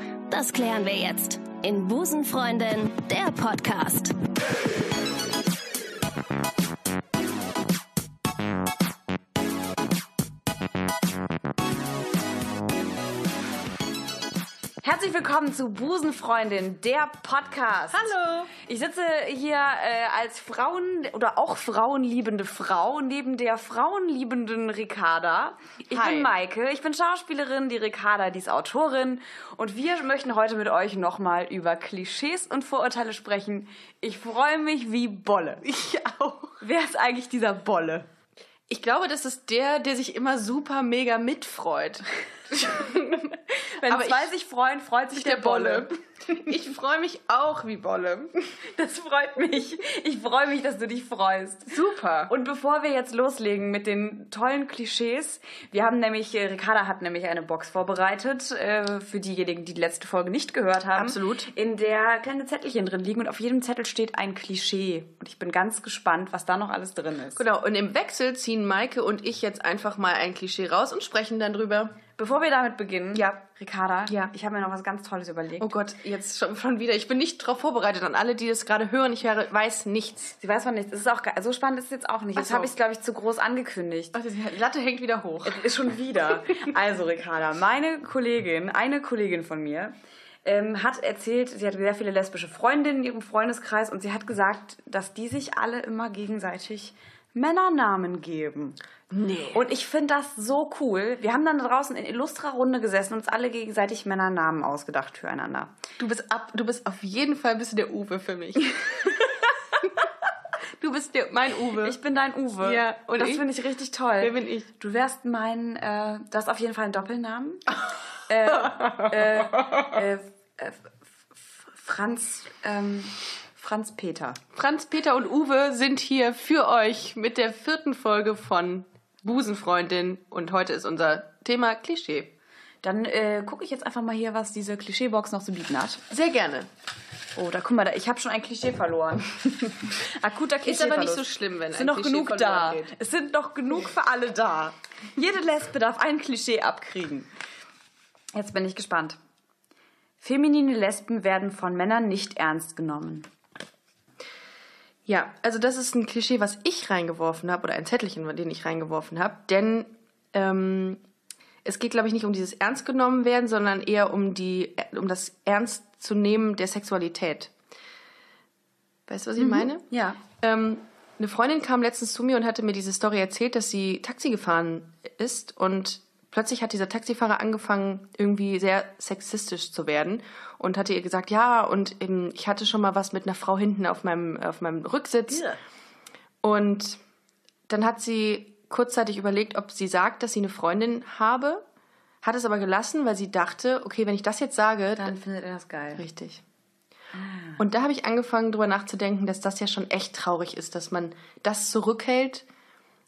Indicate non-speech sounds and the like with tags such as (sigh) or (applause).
Das klären wir jetzt in Busenfreundin, der Podcast. Herzlich willkommen zu Busenfreundin, der Podcast. Hallo. Ich sitze hier äh, als Frauen- oder auch frauenliebende Frau neben der frauenliebenden Ricarda. Ich Hi. bin Maike, ich bin Schauspielerin, die Ricarda, die ist Autorin. Und wir möchten heute mit euch nochmal über Klischees und Vorurteile sprechen. Ich freue mich wie Bolle. Ich auch. Wer ist eigentlich dieser Bolle? Ich glaube, das ist der, der sich immer super mega (laughs) mitfreut. Wenn Aber zwei ich- sich freuen, freut sich der, Bolle. Ich freue mich auch wie Bolle. Das freut mich. Ich freue mich, dass du dich freust. Super. Und bevor wir jetzt loslegen mit den tollen Klischees, wir haben nämlich, äh, Ricarda hat nämlich eine Box vorbereitet, äh, für diejenigen, die die letzte Folge nicht gehört haben. Absolut. In der kleine Zettelchen drin liegen und auf jedem Zettel steht ein Klischee. Und ich bin ganz gespannt, was da noch alles drin ist. Genau, und im Wechsel ziehen Maike und ich jetzt einfach mal ein Klischee raus und sprechen dann drüber. Bevor wir damit beginnen, Ja. Ricarda, Ja. ich habe mir noch was ganz Tolles überlegt. Oh Gott, jetzt schon, schon wieder. Ich bin nicht drauf vorbereitet. An alle, die das gerade hören, ich höre, weiß nichts. Sie weiß von nichts. Es ist auch ge- so spannend ist es jetzt auch nicht. Jetzt so. habe ich es, glaube ich, zu groß angekündigt. Also, die Latte hängt wieder hoch. Ist (laughs) schon wieder. Also, Ricarda, meine Kollegin, eine Kollegin von mir, ähm, hat erzählt, sie hat sehr viele lesbische Freundinnen in ihrem Freundeskreis und sie hat gesagt, dass die sich alle immer gegenseitig Männernamen geben. Nee. Und Und ich finde das so cool. Wir haben dann draußen in illustrer Runde gesessen und uns alle gegenseitig Männernamen ausgedacht füreinander. du bist ab, du bist auf jeden Fall bist du der Uwe für (laughs) mich. du bist der, mein Uwe. Ich bin dein Uwe. Ja, und das ich- finde ich richtig toll. Wer bin ich? Du wärst mein, äh, du hast auf jeden Fall einen (laughs) Doppelnamen. äh, äh, äh, F- F- Franz, ähm, Franz Peter. Franz, Peter und Uwe sind hier für euch mit der vierten Folge von Busenfreundin und heute ist unser Thema Klischee. Dann äh, gucke ich jetzt einfach mal hier, was diese Klischeebox noch zu bieten hat. Sehr gerne. Oh, da guck mal, da, ich habe schon ein Klischee (laughs) verloren. Akuter Klischee. aber nicht so schlimm, wenn es ein sind noch Klischee genug verloren da. geht. Es sind noch genug für alle da. Jede Lesbe darf ein Klischee abkriegen. Jetzt bin ich gespannt. Feminine Lesben werden von Männern nicht ernst genommen. Ja, also das ist ein Klischee, was ich reingeworfen habe oder ein Zettelchen, den ich reingeworfen habe, denn ähm, es geht, glaube ich, nicht um dieses Ernst genommen werden, sondern eher um die, um das Ernst zu nehmen der Sexualität. Weißt du, was ich meine? Ja. Ähm, eine Freundin kam letztens zu mir und hatte mir diese Story erzählt, dass sie Taxi gefahren ist und plötzlich hat dieser Taxifahrer angefangen, irgendwie sehr sexistisch zu werden und hatte ihr gesagt, ja, und ähm, ich hatte schon mal was mit einer Frau hinten auf meinem, auf meinem Rücksitz. Und dann hat sie kurzzeitig überlegt, ob sie sagt, dass sie eine Freundin habe, hat es aber gelassen, weil sie dachte, okay, wenn ich das jetzt sage, dann Dann findet er das geil. Richtig. Ah. Und da habe ich angefangen, drüber nachzudenken, dass das ja schon echt traurig ist, dass man das zurückhält.